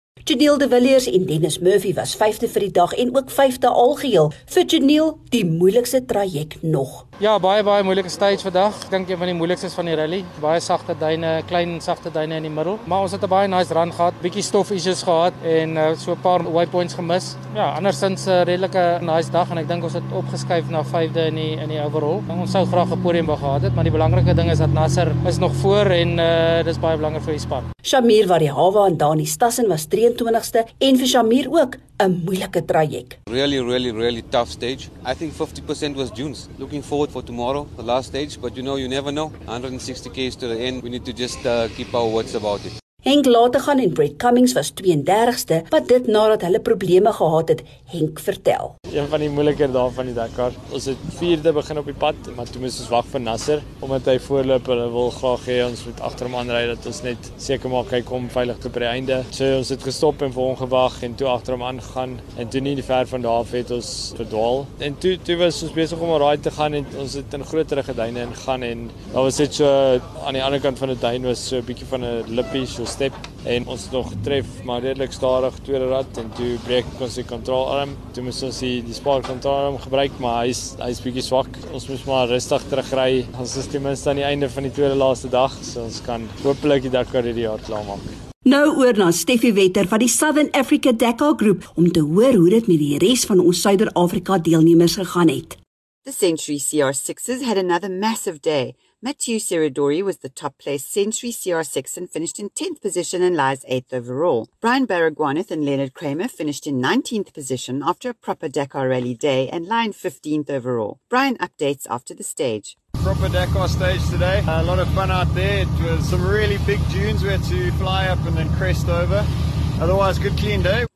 Janiel de Villiers en Dennis Murphy was 5de vir die dag en ook 5de algeheel. Vir Janiel die moeilikste traject nog. Ja, baie baie moeilike stage vandag. Ek dink een van die moeilikste van die rally. Baie sagte duine, klein sagte duine in die middel. Maar ons het 'n baie nice run gehad. Bietjie stof issues gehad en uh, so 'n paar waypoints gemis. Ja, andersins 'n uh, redelike nice dag en ek dink ons het opgeskuif na 5de in die in die overall. Ons sou graag 'n podium wou gehad het, maar die belangrike ding is dat Nasser is nog voor en uh, dis baie belangrik vir die span. Shamir Varihawa en Dani Stassen was 3 23ste en vir Shamir ook 'n moeilike traject. Really really really tough stage. I think 50% was June's. Looking forward for tomorrow, the last stage, but you know you never know. 160 k's to the end. We need to just uh, keep our wits about it. Henk later gaan en Brett Cummings was 32ste, wat dit nadat hulle probleme gehad het, Henk vertel. Een van die moeiliker dae van die Dakar. Ons het 4de begin op die pad, maar toe moes ons wag vir Nasser omdat hy voorloop. Hulle wil graag hê ons moet agter hom aanry dat ons net seker maak hy kom veilig tot by die einde. So ons het gestop en vir hom gewag en toe agter hom aangegaan en toe nie ver van daar af het ons verdwaal. En toe toe was ons besig om 'n raai te gaan en ons het in groter geduine ingaan en daar was dit so aan die ander kant van die duin was so 'n bietjie van 'n lippie so step en ons het nog getref maar redelik stadig tweede rad en toe breek ons die kontrolearm toe moes ons die, die spaar kontrolearm gebruik maar hy's hy's bietjie swak ons moes maar rustig terugry ons is ten minste aan die einde van die tweede laaste dag so ons kan hopelik die Dakar hierdie jaar klaarmaak Nou oor na Steffi Wetter van die Southern Africa Dakar Groep om te hoor hoe dit met die res van ons Suider-Afrika deelnemers gegaan het. The Century CR6s had another massive day. Mathieu Seradori was the top placed Century CR6 and finished in 10th position and lies 8th overall. Brian Baragwanath and Leonard Kramer finished in 19th position after a proper Dakar rally day and lying 15th overall. Brian updates after the stage. Proper Dakar stage today. A lot of fun out there. It was some really big dunes we had to fly up and then crest over. Otherwise, good clean day.